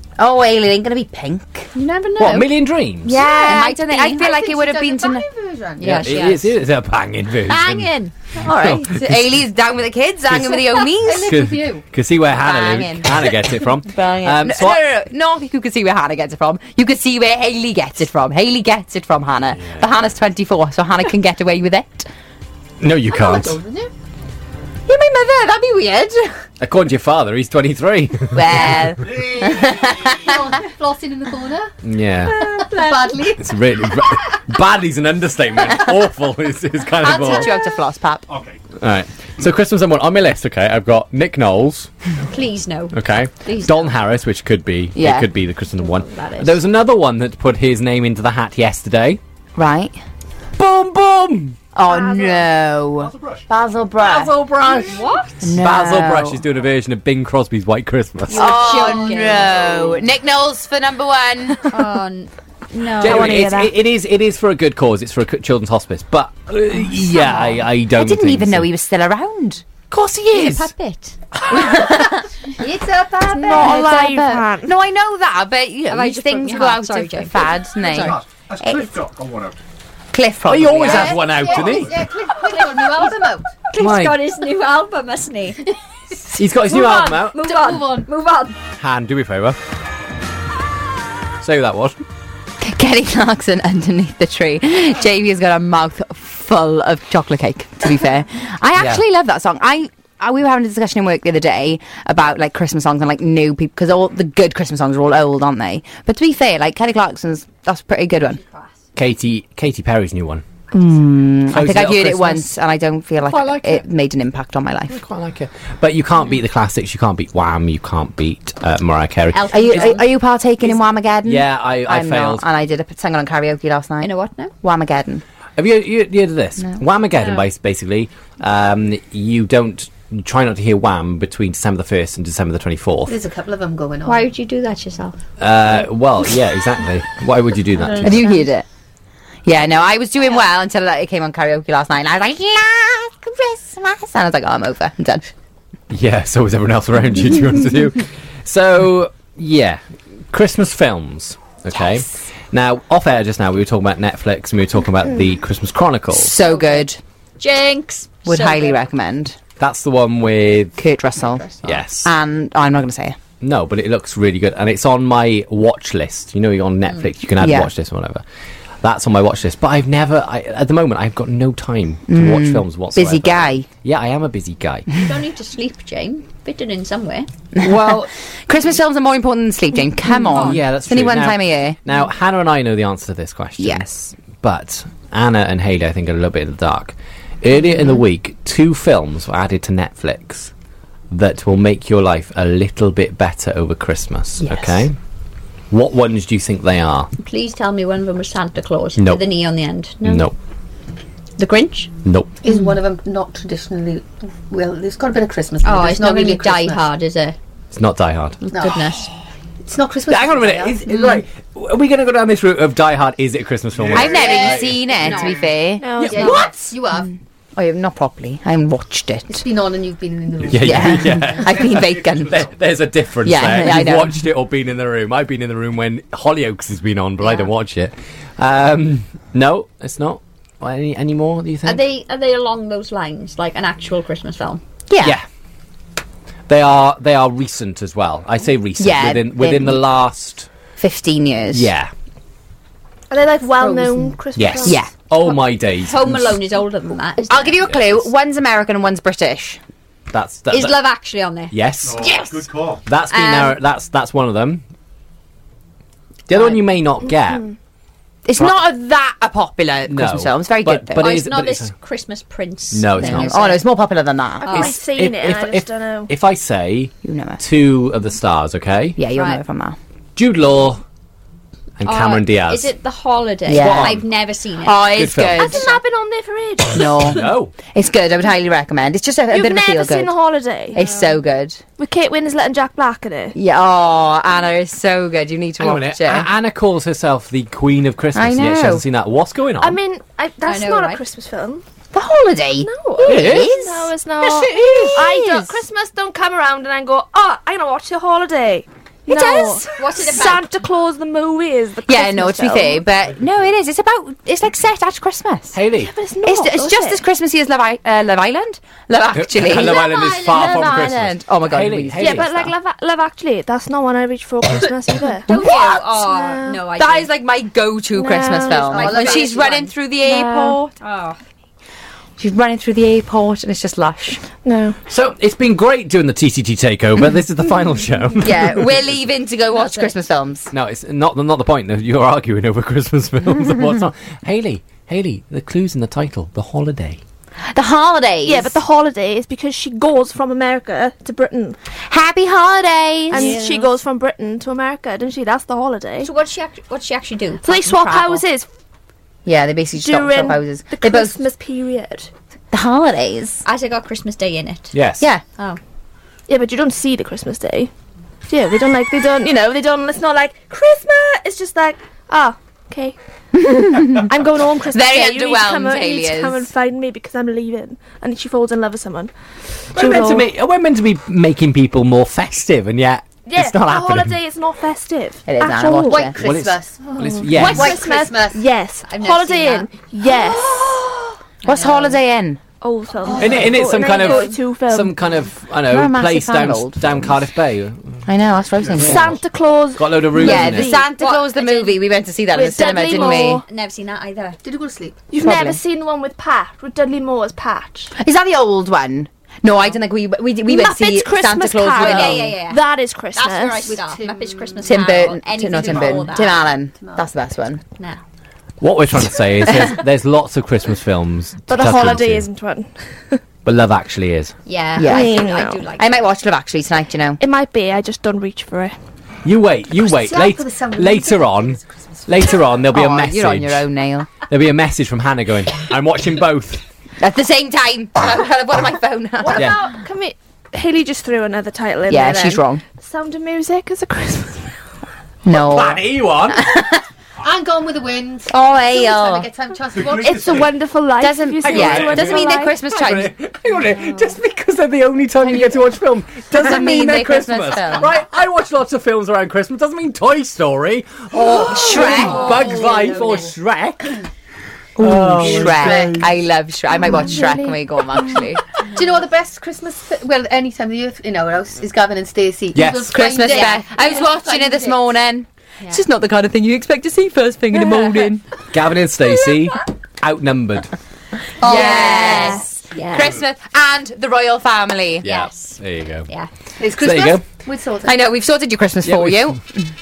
Oh, Haley, it ain't gonna be pink. You never know. What, Million Dreams? Yeah, I might don't think. be. I feel like it would have been tonight. tonight. Yeah, It she is, has. it is a banging version. Banging. All right. So Haley's down with the kids, hanging with the homies. with you. Can see where Hannah, Banging. Hannah gets it from. Banging. Um, no, so no, I- no, no, no. You could see where Hannah gets it from. You could see where Haley gets it from. Haley gets it from Hannah. But Hannah's 24, so Hannah can get away with it. no, you can't. Yeah, my mother. That'd be weird. According to your father, he's 23. Well, Flossing in the corner. yeah. Badly. It's really. Badly's an understatement. Awful is, is kind of I'll all. teach you how to floss, pap. Okay. All right. So, Christmas number one on my list, okay, I've got Nick Knowles. Please no. Okay. Please Don Harris, which could be Yeah. it could be the Christendom one. that is. There was another one that put his name into the hat yesterday. Right. Boom boom! Oh no. That's a brush. Basil Brush. Basil Brush. What? No. Basil Brush is doing a version of Bing Crosby's White Christmas. Oh Joking. no. Nick Knowles for number one. Oh, n- no. Anyway, wanna hear it's- it- it is it is for a good cause. It's for a c- children's hospice, but uh, yeah, I, I don't. I didn't think even know so. he was still around. Of course he is. Puppet. It's a puppet. Not it's alive, not man. No, I know that, but you know, I these just put things me go half? out Sorry, of Jane. fad, no. Ah, Has Cliff got got one out? Cliff But probably. he always yeah. has one out, doesn't he? Yeah, Cliff, Cliff got a new album out. Cliff's My- got his new album, hasn't he? He's got his new album out. Move on. Move on. Han, do me a favour. Say who that was. Kelly Clarkson underneath the tree. Jamie has got a mouth full of chocolate cake, to be fair. I actually love that song. I. I- We were having a discussion in work the other day about like Christmas songs and like new people because all the good Christmas songs are all old, aren't they? But to be fair, like Kelly Clarkson's, that's a pretty good one. Katie Katy Perry's new one. Hmm, I think Little I've heard it Christmas. once and I don't feel like, Quite like it, it. made an impact on my life. Quite like it. But you can't beat the classics. You can't beat Wham. You can't beat uh, Mariah Carey. Elton Are you John. are, are you partaking in Whamageddon? Yeah, I- I I'm failed. Not, and I did a sang on karaoke last night. in a what now? Whamageddon. Have you, you, you heard of this? Whamageddon, bas basically. Um, you don't you try not to hear Wham between December the 1st and December the 24th. There's a couple of them going on. Why would you do that yourself? Uh, well, yeah, exactly. Why would you do that? to Have you heard it? Yeah, no, I was doing well until like, it came on karaoke last night, and I was like, "Last Christmas," and I was like, "Oh, I'm over, I'm done." Yeah, so is everyone else around you, to be honest with you. So, yeah, Christmas films. Okay. Now, off air just now, we were talking about Netflix and we were talking about the Christmas Chronicles. So good, Jinx. would So highly good. recommend. That's the one with. Kurt Russell, Yes. and oh, I'm not going to say it. No, but it looks really good. And it's on my watch list. You know, you're on Netflix, you can add Yeah. watch list or whatever. That's on my watch list. But I've never, I, at the moment, I've got no time to watch films whatsoever. Mm. Busy guy. Yeah, I am a busy guy. You don't need to sleep, Jane. Fit it in somewhere. well, Christmas films are more important than sleeping. Come on, yeah, that's Oh, It's only true. one Now- time a year. Now, Hannah and I know the answer to this question. Yes. But Anna and Haley, I think, are a little bit in the dark. Earlier in the week, two films were added to Netflix that will make your life a little bit better over Christmas. Yes. Okay? What ones do you think they are? Please tell me one of them was Santa Claus No. with an E on the end. No. Nope. The Grinch. Nope. Is one of them not traditionally? Well, there's got a bit of Christmas. in it, Oh, but it's, not really Christmas. Die Hard, is it? It's not Die Hard. No, Goodness. it's not Christmas. Hang on a minute. Is, like, are we going to go down this route of Die Hard? Is it a Christmas film? I've never even seen it. To be fair, No, Yeah, What? You have. Mm. I have not properly. I haven't watched It's it. been on and you've been in the room. Yeah, yeah. Yeah, I've been vacant. Oh. There- There's a difference Yeah, there. yeah, I You've know. watched it or been in the room. I've been in the room when Hollyoaks has been on, but I don't watch it. Um, no, it's not. Well, Any, any more, do you Are think? they are they along those lines, like an actual Christmas film? Yeah. yeah. They are they are recent as well. I say recent Yeah, within within the in- last fifteen years. yeah Are they like well-known Christmas? yes songs? Yeah. oh my days Home Alone is older than that. Isn't I'll it? give you a clue. One's American and one's British. that's that, Is that- Love Actually on there? yes Oh. yes. oh, Good call. that's been Um, our, that's that's one of them. The other one you may not get. Mm-hmm. It's not a, that a popular No, Christmas film. It's very but- good but Oh, though. it it's is- not but it's this a- Christmas Prince. No, it's thing, not. is oh no, it? it's more popular than that. I've probably It's- if- seen it. and if- I just if- don't know. If I say you know it. two of the stars, okay? Yeah, you'll Right. know it from that. Jude Law and Oh, Cameron Diaz. Is it The Holiday? Yeah. Spot on. I've never seen it. Oh, it's film. good. Hasn't that been on there for ages? No, No. it's good. I would highly recommend. It's just a, a You've bit of a never feel seen good. The Holiday it's so good. with Kate Winslet and Jack Black in it. Yeah. Oh, Anna, it's so good. You need to Hang on a watch minute. it. A- Anna calls herself the Queen of Christmas. Oh, I Yet she know. hasn't seen that. What's going on? I mean, I, that's know, not right? a Christmas film. the holiday. No, It is. No, it's not. Yes, it is. I don't. Christmas don't come around and I go, oh, I'm gonna watch the holiday. It does. What's it about? Santa Claus the movie is the Yeah, Christmas no, to be film. fair, but no, it is. It's about. It's like set at Christmas. Haley. But it's not. It's, it's is just it? as Christmasy as Love, I- uh, Love Island. Love Actually. Love Island is far Love from Island. Christmas. Oh my God, Haley, we- Haley. Yeah, but like Love, Love Actually, that's not one I reach for Christmas either. Don't you? What? Oh, no, I That don't. is like my go-to No. Christmas film. Oh, Like Love when Island she's is one. running through the airport, Oh. she's running through the airport, and it's just lush. no. So it's been great doing the TCT takeover. this is the final show. Yeah, we're leaving to go watch Christmas films. No, it's not not the point. You're arguing over Christmas films and what's not. Haley, Haley, the clue's in the title, The Holiday. The holidays. Yeah, but the holiday is because she goes from America to Britain, happy holidays. and she goes from Britain to America, doesn't she? That's the holiday. So what's she act- what's she actually do? So they swap travel. houses yeah, they basically just during stop houses. the They both Christmas period. the holidays. Has it got Christmas Day in it? Yes. Yeah. Oh. Yeah, but you don't see the Christmas day. Yeah, they don't like they don't you know they don't. It's not like Christmas. It's just like ah okay. I'm going home Christmas Very day. You need to come, underwhelmed, and- you need Hayley to come is. and find me because I'm leaving. And she falls in love with someone. We're meant, to Judo. be, we're meant to be making people more festive, and yet Yeah, it's not the happening. holiday is not festive. It is, at Anna, all. watch it. Well, it's- Christmas. well, it's- yes. White Christmas. Yes, I've never holiday seen in. Yes, What's holiday in? old films. In it, in it some kind of 1942 film. some kind of Not I know a massive place fan of down old down Cardiff Bay. I know, that's what I was thinking. Santa Claus. Got a load of rooms Yeah, in the it. Santa What? Claus the movie. We went to see that in the With cinema, Dudley didn't Moore. Never seen that either. Did you go to sleep? You've Probably. never seen the one with Pat, with Dudley Moore as Pat. we? Is that the old one? No, I don't think we we, we went to see Santa Muppets Christmas Claus. Carol. with Yeah, Alone. yeah, yeah. um, That is Christmas. That's the right with that. Muppets Christmas Tim Carol, Burton, Tim, anything not Tim before Burton, that. Tim Allen. That's the best one. No. What we're trying to say is there's, there's lots of Christmas films, to But a tuck holiday into, isn't one. But Love Actually is. Yeah, Yeah. I, I do, know. I do like I might watch Love Actually tonight. You know, It might be, I just don't reach for it. You wait, you wait. See, I Late, thought it sounded later on, later on, there'll be Aw, a message. Oh, You're on your own, Neil. There'll be a message from Hannah going, "I'm watching both." At the same time, I've got my phone. What Yeah. about, can we, Haley just threw another title in yeah, there she's then. wrong. Sound of Music is a Christmas No. Planet you on? I'm gone with the wind. Oh, hey, Time I yo. get time chance to watch It's a Wonderful Life. Doesn't Have you seen It's a yeah, doesn't Wonderful mean they're Life? Christmas Hang on a time. minute, hang on a minute. Just because they're the only time you get to watch film doesn't mean they're Christmas. films. Right? I watch lots of films around Christmas. Doesn't mean Toy Story or Shrek, Bugs Life or Shrek. Oh, Shrek. I love Shrek. I might watch Shrek when we go home, actually. Do you know what the best Christmas? Fi- well, any time of the year in our house is Gavin and Stacey. Yes. You will find Christmas it. Bear. I was You will watching it find this morning. It's just not the kind of thing you expect to see first thing in the morning. Gavin and Stacey outnumbered. yes. Christmas and the royal family. Yes. There you go. It's There Christmas. you go. We sold I it. know, we've sorted your Christmas Yeah, for we- you.